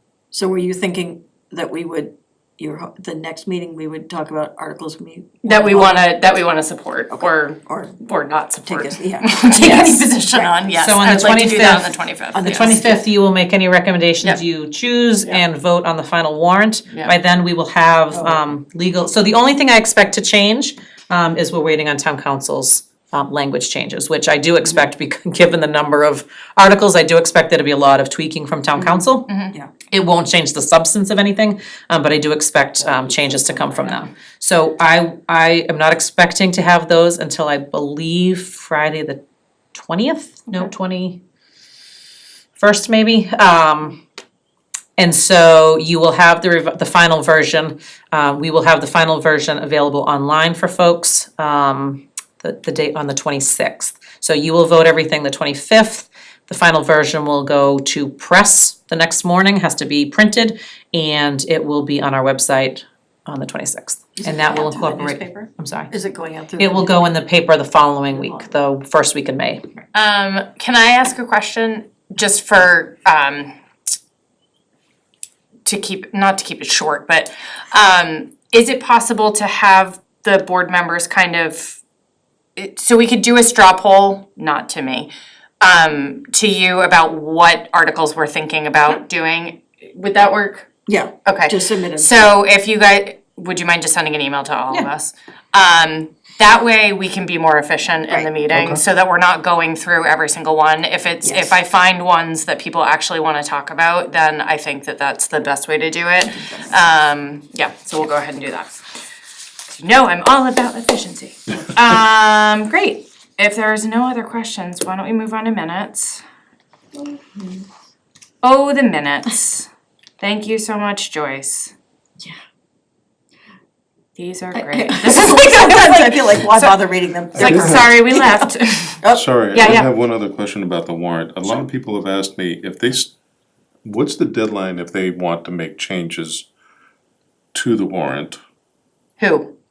So were you thinking that we would, your, ho- the next meeting, we would talk about articles we. That we wanna, that we wanna support or, Or or not take support. it, yeah. Take any Yes. position on, yes. So on the I'd like to do that 25th On the twenty-fifth. on the The twenty-fifth, you will make any recommendations Yep. you choose Yep. and vote on the final warrant. Yep. Oh, By then, we will have um legal, so the only thing I expect to change um is we're waiting on town council's um language changes, which I Mm-hmm. do expect, bec- given the number of articles, I do expect there to be a lot of tweaking from Mm-hmm. town council. Yeah. It won't change the substance of anything, um, but I do expect um changes to come from them. So I I am not expecting to have those until I believe Friday the twentieth, no, twenty first maybe, um. And so you will have the rev- the final version, uh, we will have the final version available online for folks, um, the the date on the twenty-sixth. So you will vote everything the twenty-fifth, the final version will go to press the next morning, has to be printed, and it will be on our website on the twenty-sixth. And that will incorporate, I'm sorry, Is it going out through? it will go in the paper the following week, the first week in May. Um, can I ask a question just for, um, to keep, not to keep it short, but, um, is it possible to have the board members kind of, it- so we could do a straw poll, not to me, um, to you about what articles we're thinking about doing? Would that work? Yeah, Okay. just submit it. So if you guys, would you mind just sending an email to all of us? Um, that way we can be more efficient in the Right. meeting, so that we're not going through every single one. If it's, Yes. if I find ones that people actually wanna talk about, then I think that that's the best way to do it. Um, yeah, so we'll go ahead and do that. You know, I'm all about efficiency. Um, great. If there's no other questions, why don't we move on to minutes? Oh, the minutes. Thank you so much, Joyce. Yeah. These are great. This is like, I Sometimes I feel like, why bother reading them? was like, sorry, we left. Sorry, I Yeah, yeah. have one other question about the warrant. A lot of people have asked me if they, s- what's the deadline if they want to make changes to the warrant? Who?